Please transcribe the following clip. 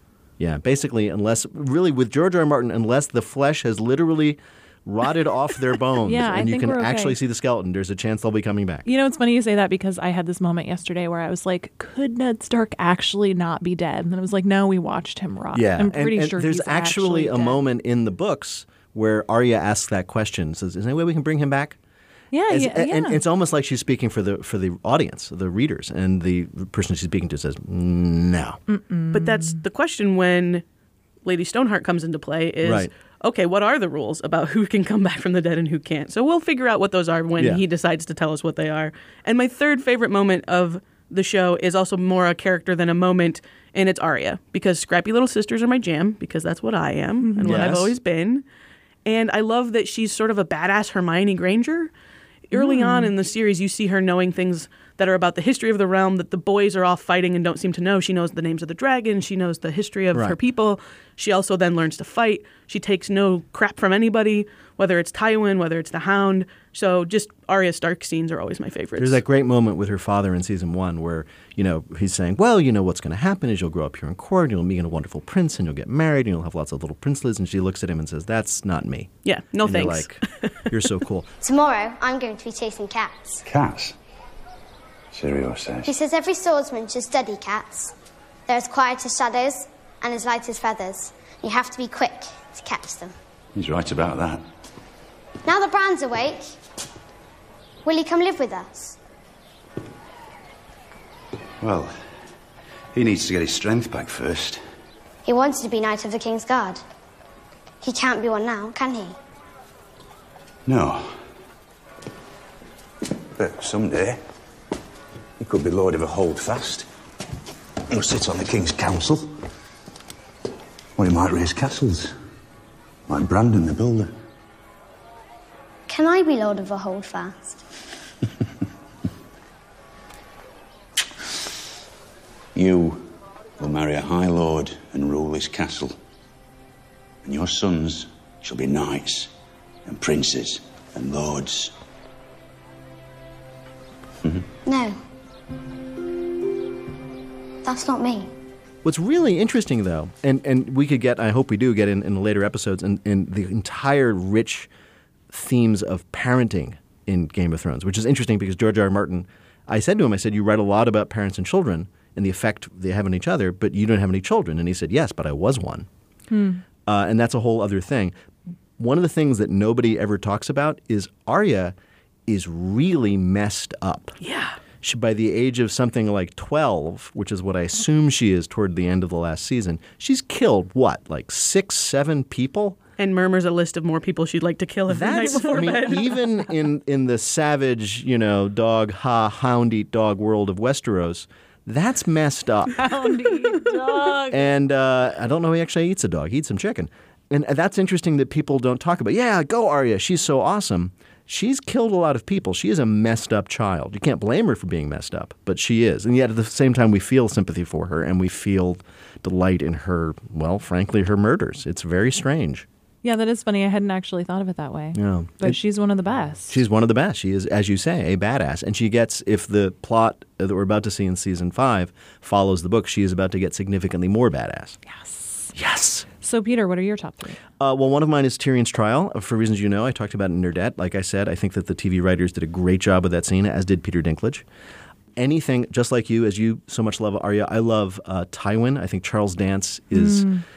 Yeah, basically, unless really with George R. R. Martin, unless the flesh has literally rotted off their bones Yeah, and you can okay. actually see the skeleton, there's a chance they'll be coming back. You know, it's funny you say that because I had this moment yesterday where I was like, could Ned Stark actually not be dead? And then I was like, no, we watched him rot. Yeah, I'm pretty and sure there's he's actually, a moment in the books where Arya asks that question. Says, "Is there any way we can bring him back?" Yeah, As- yeah, and yeah. it's almost like she's speaking for the for the audience, the readers, and the person she's speaking to says, "No." But that's the question when Lady Stoneheart comes into play is Right. okay, what are the rules about who can come back from the dead and who can't? So we'll figure out what those are when Yeah. he decides to tell us what they are. And my third favorite moment of the show is also more a character than a moment, and it's Arya because scrappy little sisters are my jam because that's what I am and what I've always been. And I love that she's sort of a badass Hermione Granger. Early on hmm. in the series, you see her knowing things that are about the history of the realm that the boys are all fighting and don't seem to know. She knows the names of the dragons. She knows the history of her people. She also then learns to fight. She takes no crap from anybody, whether it's Tywin, whether it's the Hound. So just Arya Stark scenes are always my favorites. There's that great moment with her father in season one where, you know, he's saying, Well, you know, what's going to happen is you'll grow up here in court, and you'll meet a wonderful prince, and you'll get married, and you'll have lots of little princelets. And she looks at him and says, That's not me. yeah, no and thanks. You're like, You're so cool. Tomorrow, I'm going to be chasing cats. Cats? Syrio says. Eh? He says every swordsman should study cats. They're as quiet as shadows and as light as feathers. You have to be quick to catch them. He's right about that. Now that Bran's awake, will he come live with us? Well, he needs to get his strength back first. He wanted to be Knight of the King's Guard. He can't be one now, can he? No. But someday, he could be Lord of a Holdfast. He'll sit on the King's Council. Or he might raise castles. Like Brandon the Builder. Can I be Lord of a Holdfast? You will marry a High Lord and rule his castle. And your sons shall be knights and princes and lords. No. That's not me. What's really interesting, though, and, and we could get, I hope we do get in, in the later episodes, and, and the entire rich themes of parenting in Game of Thrones, which is interesting because George R. R. Martin, I said to him, I said, You write a lot about parents and children and the effect they have on each other, but you don't have any children. And he said, Yes, but I was one. Uh, and that's a whole other thing. One of the things that nobody ever talks about is Arya is really messed up. Yeah. She, by the age of something like 12, which is what I assume she is toward the end of the last season, she's killed what, like six, seven people? And murmurs a list of more people she'd like to kill every night That's, before I mean, bed. even in, in the savage, you know, dog, ha, hound eat dog world of Westeros, that's messed up. dog. And uh, I don't know he actually eats a dog. He eats some chicken. And that's interesting that people don't talk about. Yeah, go Arya. She's so awesome. She's killed a lot of people. She is a messed up child. You can't blame her for being messed up, but she is. And yet at the same time, we feel sympathy for her and we feel delight in her, well, frankly, her murders. It's very strange. Yeah, that is funny. I hadn't actually thought of it that way. Yeah. But It- she's one of the best. She's one of the best. She is, as you say, a badass. And she gets, if the plot that we're about to see in season five follows the book, she is about to get significantly more badass. Yes. Yes. So, Peter, what are your top three? Uh, well, one of mine is Tyrion's trial. uh, For reasons you know, I talked about it in Nerdette. Like I said, I think that the TV writers did a great job with that scene, as did Peter Dinklage. Anything, just like you, as you so much love Arya, I love uh, Tywin. I think Charles Dance is Mm.